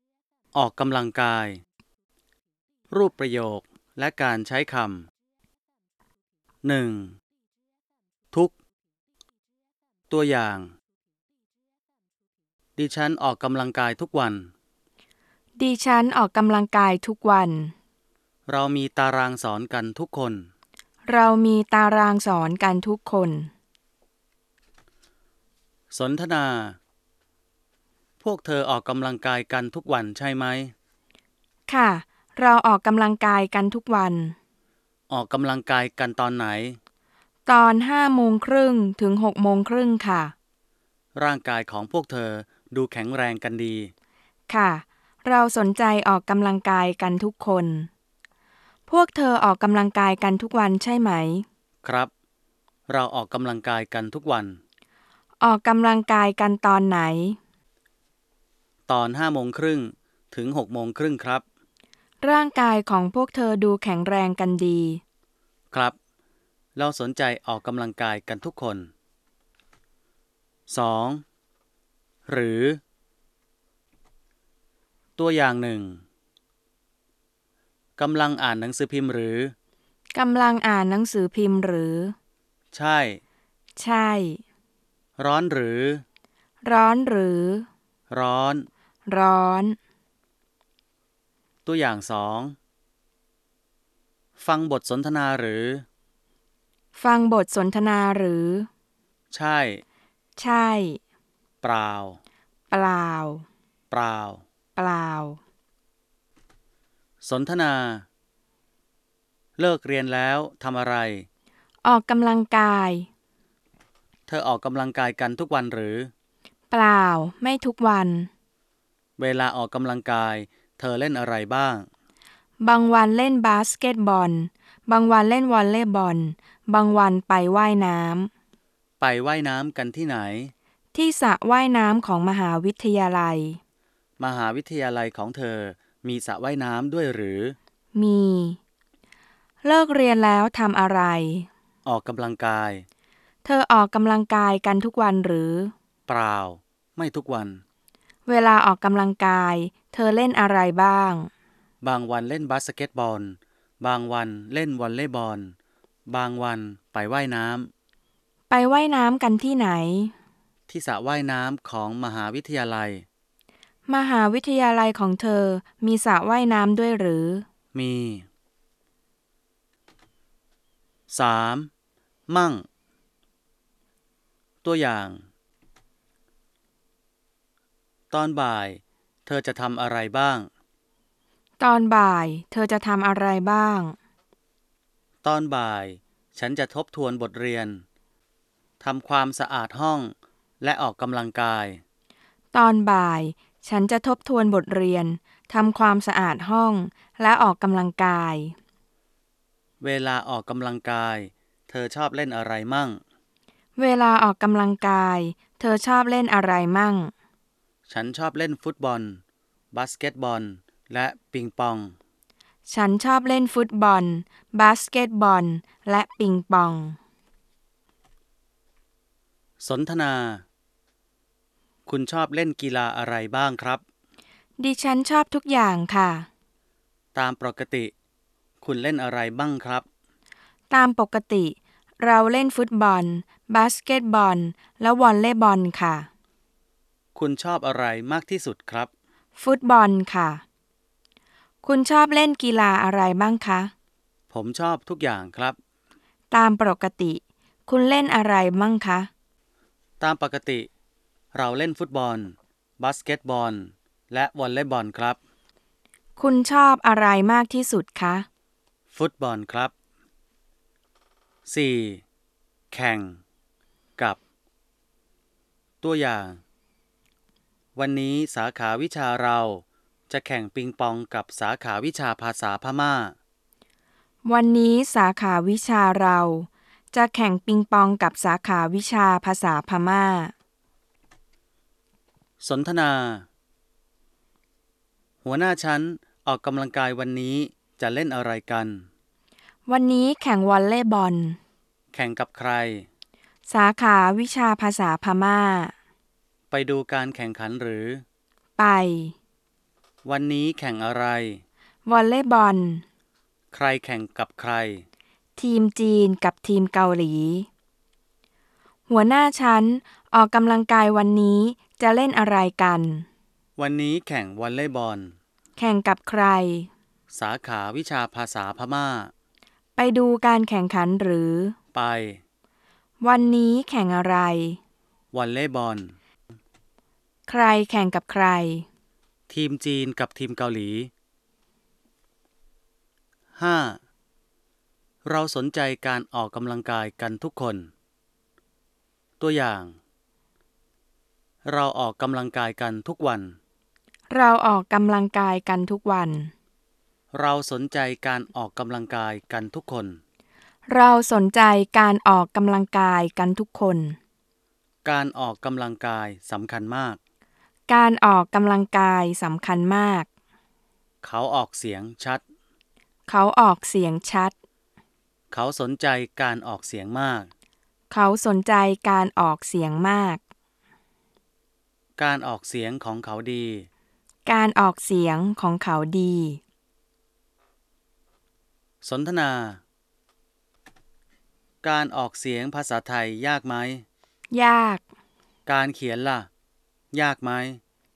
ออกกำลังกาย รูปประโยคและการใช้คำหนึ่งทุก ตัวอย่าง ดิฉันออกกำลังกายทุกวัน ดิฉันออกกำลังกายทุกวัน เรามีตารางสอนกันทุกคน เรามีตารางสอนกันทุกคน สนทนา พวกเธอออกกำลังกายกันทุกวันใช่ไหม ค่ะ เราออกกำลังกายกันทุกวัน ออกกำลังกายกันตอนไหน ตอนห้าโมงครึ่งถึงหกโมงครึ่งค่ะ ร่างกายของพวกเธอดูแข็งแรงกันดี ค่ะ เราสนใจออกกำลังกายกันทุกคน พวกเธอออกกำลังกายกันทุกวันใช่ไหม ครับ เราออกกำลังกายกันทุกวัน ออกกำลังกายกันตอนไหน ตอนห้าโมงครึ่งถึงหกโมงครึ่งครับ ร่างกายของพวกเธอดูแข็งแรงกันดี ครับ เราสนใจออกกำลังกายกันทุกคน 2. หรือ ตัวอย่างหนึ่งกำลังอ่านหนังสือพิมพ์หรือ กำลังอ่านหนังสือพิมพ์หรือ ใช่ ใช่ ร้อนหรือ ร้อนหรือ ร้อน ร้อน ตัวอย่างสองฟังบทสนทนาหรือ ฟังบทสนทนาหรือ ใช่ ใช่ เปล่า เปล่า เปล่า เปล่า สนทนา เลิกเรียนแล้วทำอะไร ออกกำลังกาย เธอออกกำลังกายกันทุกวันหรือ เปล่า ไม่ทุกวัน เวลาออกกำลังกาย เธอเล่นอะไรบ้าง บางวันเล่นบาสเกตบอล บางวันเล่นวอลเลย์บอล บางวันไปว่ายน้ ไปว่ายน้ำกันที่ไหน ำที่สระว่ายน้ำของมหาวิทยาลัย มหาวิทยาลัยของเธอมีสระว่ายน้ำด้วยหรือ มี เลิกเรียนแล้วทำอะไร ออกกำลังกาย เธอออกกำลังกายกันทุกวันหรือ เปล่า ไม่ทุกวัน เวลาออกกำลังกาย เธอเล่นอะไรบ้าง บางวันเล่นบาสเกตบอล บางวันเล่นวอลเลย์บอล บางวันไปว่ายน้ ไปว่ายน้ำกันที่ไหน ำที่สระว่ายน้ำของมหาวิทยาลัย มหาวิทยาลัยของเธอมีสระว่ายน้ำด้วยหรือ มี สาม มั่ง ตัวอย่าง ตอนบ่าย เธอจะทำอะไรบ้าง ตอนบ่ายเธอจะทำอะไรบ้าง ตอนบ่าย ฉันจะทบทวนบทเรียน ทำความสะอาดห้อง และออกกำลังกาย ตอนบ่าย ฉันจะทบทวนบทเรียนทำความสะอาดห้อง และออกกำลังกาย เวลาออกกำลังกาย เธอชอบเล่นอะไรมั่ง เวลาออกกำลังกาย เธอชอบเล่นอะไรมั่ง ฉันชอบเล่นฟุตบอล บาสเกตบอล และปิงปอง ฉันชอบเล่นฟุตบอล บาสเกตบอล และปิงปอง สนทนา คุณชอบเล่นกีฬาอะไรบ้างครับ ดิฉันชอบทุกอย่างค่ะ ตามปกติ คุณเล่นอะไรบ้างครับ ตามปกติ เราเล่นฟุตบอล บาสเกตบอล และวอลเลย์บอลค่ะ คุณชอบอะไรมากที่สุดครับ ฟุตบอลค่ะ คุณชอบเล่นกีฬาอะไรบ้างคะ ผมชอบทุกอย่างครับ ตามปกติ คุณเล่นอะไรบ้างคะ ตามปกติ เราเล่นฟุตบอล บาสเกตบอล และวอลเลย์บอลครับ คุณชอบอะไรมากที่สุดคะ ฟุตบอลครับ 4. แข่ง กับ ตัวอย่าง วันนี้สาขาวิชาเราจะแข่งปิงปองกับสาขาวิชาภาษาพม่า วันนี้สาขาวิชาเรา จะแข่งปิงปองกับสาขาวิชาภาษาพม่า สนทนา หัวหน้าชั้นออกกำลังกายวันนี้จะเล่นอะไรกัน วันนี้แข่งวอลเลย์บอล แข่งกับใคร สาขาวิชาภาษาพม่า ไปดูการแข่งขันหรือ ไป วันนี้แข่งอะไร วอลเลย์บอล ใครแข่งกับใคร ทีมจีนกับทีมเกาหลี หัวหน้าชั้นออกกำลังกายวันนี้จะเล่นอะไรกัน วันนี้แข่งวอลเลย์บอล แข่งกับใคร สาขาวิชาภาษาพม่า ไปดูการแข่งขันหรือ ไป วันนี้แข่งอะไร วอลเลย์บอล ใครแข่งกับใคร ทีมจีนกับทีมเกาหลี ห้า เราสนใจการออกกำลังกายกันทุกคน ตัวอย่าง เราออกกำลังกายกันทุกวัน เราออกกำลังกายกันทุกวัน เราสนใจการออกกำลังกายกันทุกคน เราสนใจการออกกำลังกายกันทุกคน การออกกำลังกายสำคัญมาก การออกกำลังกายสำคัญมาก เขาออกเสียงชัด เขาออกเสียงชัด เขาสนใจการออกเสียงมาก เขาสนใจการออกเสียงมาก การออกเสียงของเขาดี การออกเสียงของเขาดี สนทนา การออกเสียงภาษาไทยยากไหม ยาก การเขียนล่ะ ยากไหม